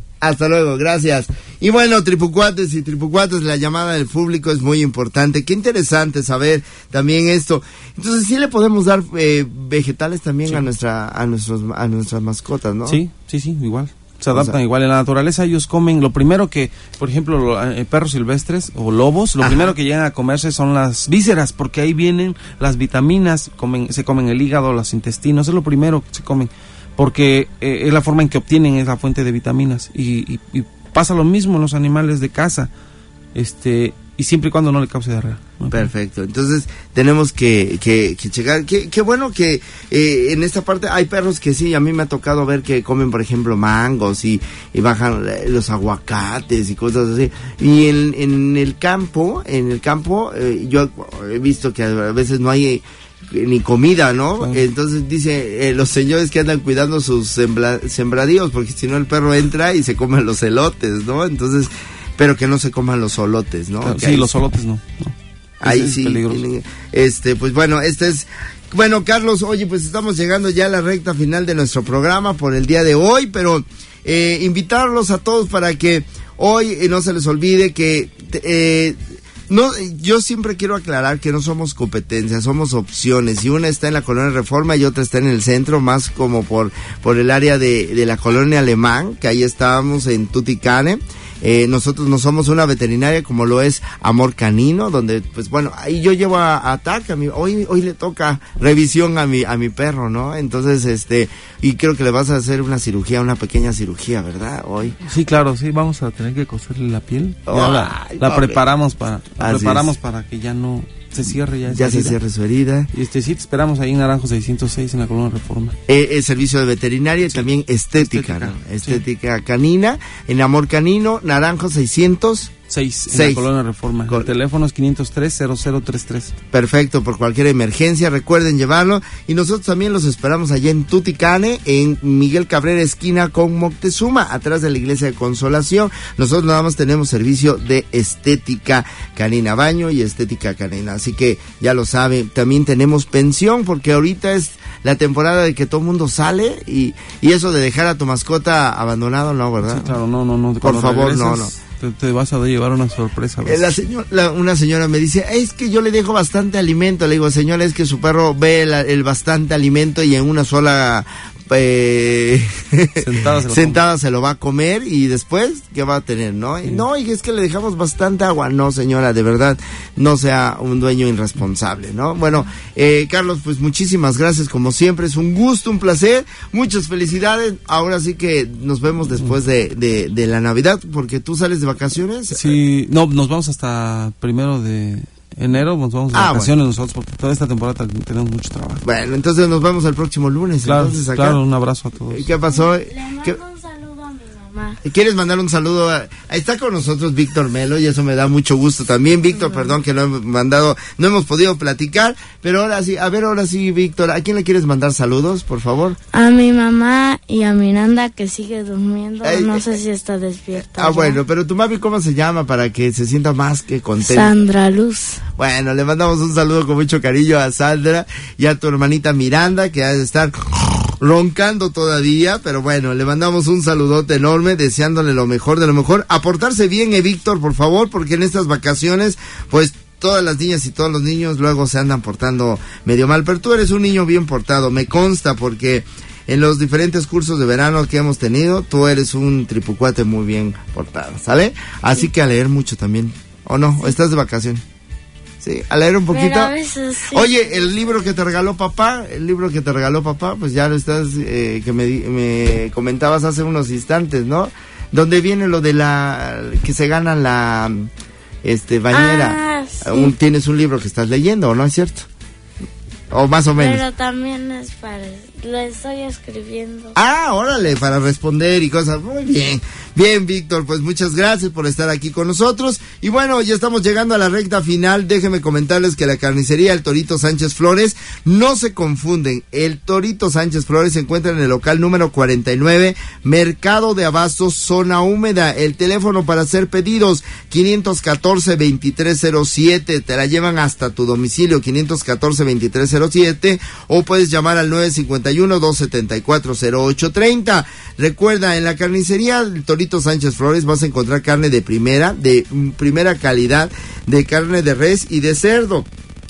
Hasta luego, gracias. Y bueno, tripucuates y tripucuates, la llamada del público es muy importante. Qué interesante saber también esto. Entonces, sí le podemos dar eh, vegetales también a nuestra a nuestros a nuestras mascotas, ¿no? Sí, sí, sí, igual. Se O adaptan sea- igual. En la naturaleza ellos comen, lo primero que, por ejemplo, lo- eh, perros silvestres o lobos, lo Ajá. primero que llegan a comerse son las vísceras, porque ahí vienen las vitaminas, comen, se comen el hígado, los intestinos, es lo primero que se comen, porque eh, es la forma en que obtienen esa fuente de vitaminas. Y, y- y pasa lo mismo en los animales de casa, este, y siempre y cuando no le cause diarrea. Perfecto. Entonces, tenemos que, que, que checar. Qué, qué bueno que eh, en esta parte hay perros que sí, a mí me ha tocado ver que comen, por ejemplo, mangos y, y bajan eh, los aguacates y cosas así. Y en, en el campo, en el campo, eh, yo he visto que a veces no hay... ni comida, ¿no? Entonces dice eh, los señores que andan cuidando sus sembra- sembradíos, porque si no el perro entra y se come los elotes, ¿no? Entonces, pero que no se coman los solotes, ¿no? Claro, sí, los solotes no. no. Ahí es sí. peligroso. Este, pues bueno, este es. Bueno, Carlos, oye, pues estamos llegando ya a la recta final de nuestro programa por el día de hoy, pero eh, invitarlos a todos para que hoy eh, no se les olvide que eh, no, yo siempre quiero aclarar que no somos competencias, somos opciones. Y una está en la colonia Reforma y otra está en el centro, más como por, por el área de, de la colonia Alemán, que ahí estábamos en Tuticane. Eh, nosotros no somos una veterinaria como lo es Amor Canino, donde, pues bueno, ahí yo llevo a, a Tac, a mi, hoy, hoy le toca revisión a mi, a mi perro, ¿no? Entonces, este, y creo que le vas a hacer una cirugía, una pequeña cirugía, ¿verdad? Hoy. Sí, claro, sí, vamos a tener que coserle la piel. La, Ay, la pobre. preparamos para la preparamos es. para que ya no se cierre ya. se cierre su herida. Y este sí te esperamos ahí en Naranjo 606 en la Colonia Reforma. Eh, el servicio de veterinaria y también estética, Estética, ¿no? sí. Estética canina, en Amor Canino, Naranjo 600. 6 en Seis. la Colonia Reforma. Col- El teléfono es 503-0033. Perfecto, por cualquier emergencia, recuerden llevarlo. Y nosotros también los esperamos allá en Tuticane, en Miguel Cabrera, esquina con Moctezuma, atrás de la iglesia de Consolación. Nosotros nada más tenemos servicio de estética canina, baño y estética canina. Así que ya lo saben, también tenemos pensión, porque ahorita es la temporada de que todo el mundo sale y, y eso de dejar a tu mascota abandonado, no, ¿verdad? Sí, claro, no, no, no. Por favor, no, regresas, te, te vas a llevar una sorpresa. Eh, La señor- la- una señora me dice, es que yo le dejo bastante alimento. Le digo, señora, es que su perro ve la- el bastante alimento y en una sola eh, Sentada se lo sentada se lo va a comer y después, ¿qué va a tener? No, Y, no, y es que le dejamos bastante agua. No, señora, de verdad, no sea un dueño irresponsable, ¿no? Bueno, eh, Carlos, pues muchísimas gracias como siempre. Es un gusto, un placer. Muchas felicidades. Ahora sí que nos vemos después de, de, de la Navidad porque tú sales de vacaciones. Sí, no, nos vamos hasta primero de enero, nos vamos de Ah, vacaciones nosotros porque toda esta temporada tenemos mucho trabajo. Bueno, entonces nos vemos el próximo lunes. Claro, entonces acá. claro, un abrazo a todos. ¿Qué pasó? Le ¿Qué- mando un saludo a mi mamá. ¿Quieres mandar un saludo? a- está con nosotros Víctor Melo y eso me da mucho gusto también. Víctor, perdón que no hemos mandado, no hemos podido platicar, pero ahora sí, a ver, ahora sí, Víctor, ¿a quién le quieres mandar saludos, por favor? A mi mamá y a Miranda que sigue durmiendo. Ay, no ay, sé si está despierta. Ah, ya. bueno, pero tu mami, ¿cómo se llama para que se sienta más que contenta? Sandra Luz. Bueno, le mandamos un saludo con mucho cariño a Sandra y a tu hermanita Miranda, que ha de estar roncando todavía, pero bueno, le mandamos un saludote enorme, deseándole lo mejor de lo mejor. Aportarse bien, eh, Víctor, por favor, porque en estas vacaciones, pues todas las niñas y todos los niños luego se andan portando medio mal, pero tú eres un niño bien portado, me consta, porque en los diferentes cursos de verano que hemos tenido, tú eres un tripucuate muy bien portado, ¿sale? Así que a leer mucho también, ¿o no? ¿O estás de vacación? Sí, a leer un poquito. Pero a veces sí. Oye, el libro que te regaló papá, el libro que te regaló papá, pues ya lo estás, eh, que me, me comentabas hace unos instantes, ¿no? Donde viene lo de la, que se gana la, este, bañera. Ah, sí. Un- tienes un libro que estás leyendo, ¿o no es cierto? O más o menos. Pero también es para... Lo estoy escribiendo. Ah, órale, para responder y cosas. Muy bien. Bien, Víctor, pues muchas gracias por estar aquí con nosotros. Y bueno, ya estamos llegando a la recta final. Déjenme comentarles que la carnicería El Torito Sánchez Flores no se confunden. El Torito Sánchez Flores se encuentra en el local número 49, Mercado de Abastos, zona húmeda. El teléfono para hacer pedidos, 514-2307. Te la llevan hasta tu domicilio, 514-2307. O puedes llamar al 951-274-0830. Recuerda, en la carnicería del Torito Sánchez Flores vas a encontrar carne de primera, de mm, primera calidad, de carne de res y de cerdo.